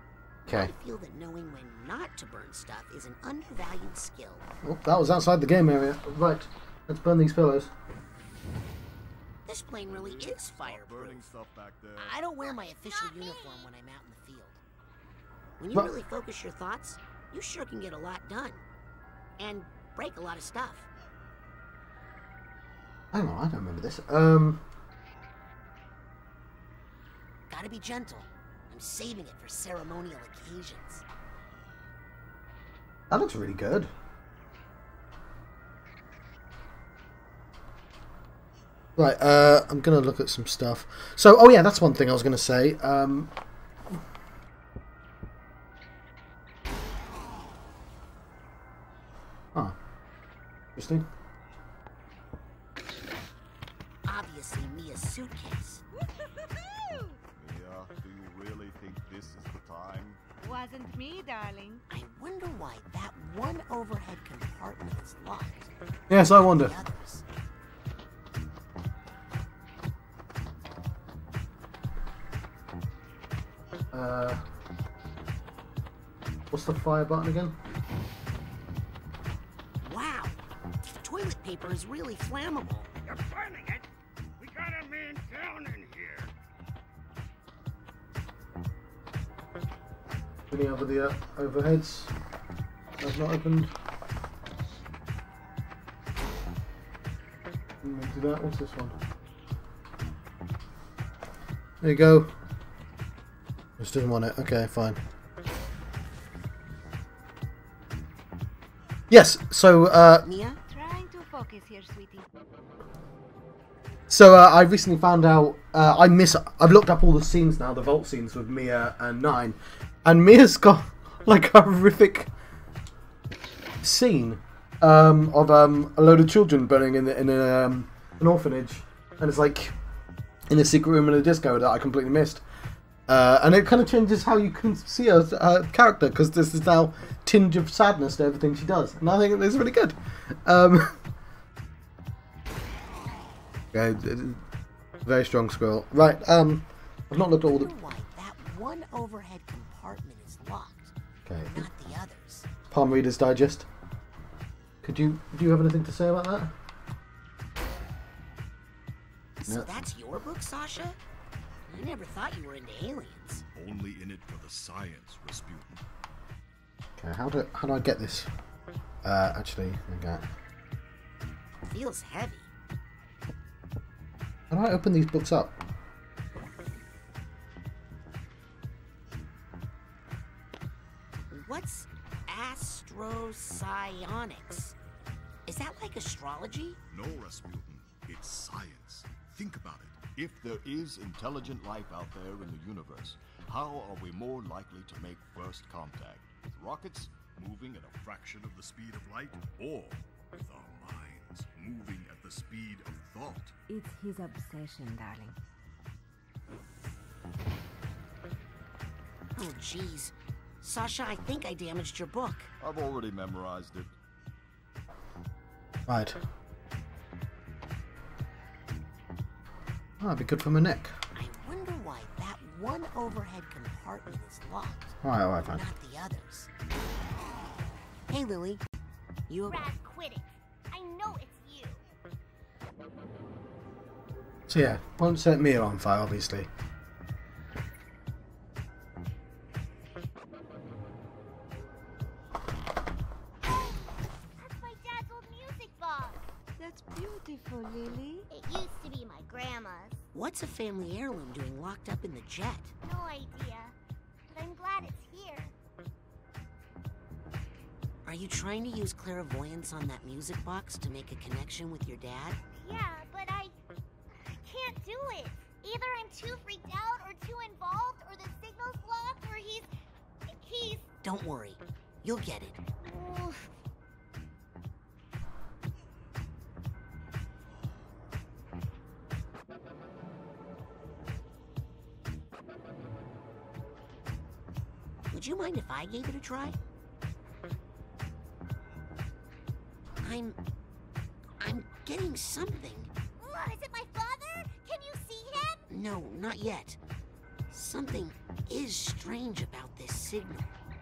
okay. I feel that knowing when not to burn stuff is an undervalued skill. Oh, that was outside the game area. Right. Let's burn these pillows. This plane really is fireproof. Burning stuff back there. I don't wear my official uniform when I'm out in the field. When you really focus your thoughts, you sure can get a lot done. And break a lot of stuff. Hang on, I don't remember this. Um, Gotta be gentle. I'm saving it for ceremonial occasions. That looks really good. Right, uh, I'm gonna look at some stuff. So, oh yeah, that's one thing I was gonna say. Um, oh, interesting. Obviously, Milla's suitcase. Milla, do you really think this is the time? Wasn't me, darling. I wonder why that one overhead compartment is locked. Yes, I wonder. The fire button again? Wow, toilet paper is really flammable. You're finding it? We got a man down in here. Any over the uh, overheads? That's not opened. Let me do that. What's this one? There you go. Just didn't want it. Okay, fine. Yes. So, uh, Milla? Trying to focus here, sweetie. so uh, I recently found out. Uh, I miss. I've looked up all the scenes now, the vault scenes with Milla and Nein, and Milla's got like a horrific scene um, of um, a load of children burning in the, in a, um, an orphanage, and it's like in a secret room in a disco that I completely missed. Uh, and it kind of changes how you can see her, her character because this is now tinge of sadness to everything she does, and I think it's really good. Um, yeah, very strong scroll. Right, um, I've not looked at all the. that one overhead compartment is locked, Okay, not the others. Palm Reader's Digest. Could you do you have anything to say about that? So No. that's your book, Sasha? I never thought you were into aliens. Only in it for the science, Razputin. Okay, how do how do I get this? Uh, actually, okay. Feels heavy. How do I open these books up? What's astropsionics? Is that like astrology? No, Razputin. It's science. Think about it. If there is intelligent life out there in the universe, how are we more likely to make first contact? With rockets moving at a fraction of the speed of light, or with our minds moving at the speed of thought? It's his obsession, darling. Oh, jeez. Sasha, I think I damaged your book. I've already memorized it. Right. Ah, oh, that'd be good for my neck. I wonder why that one overhead compartment is locked, oh, Alright, oh, alright, fine. not the others. Hey, Lili. You okay? Raz, quit it. I know it's you. So yeah, won't set me on fire, obviously. Family heirloom doing locked up in the jet? No idea. But I'm glad it's here. Are you trying to use clairvoyance on that music box to make a connection with your dad? Yeah, but I can't do it. Either I'm too freaked out or too involved or the signal's blocked or he's he's Don't worry. You'll get it. Would you mind if I gave it a try? I'm. I'm getting something. Ugh, Is it my father? Can you see him? No, not yet. Something is strange about this signal.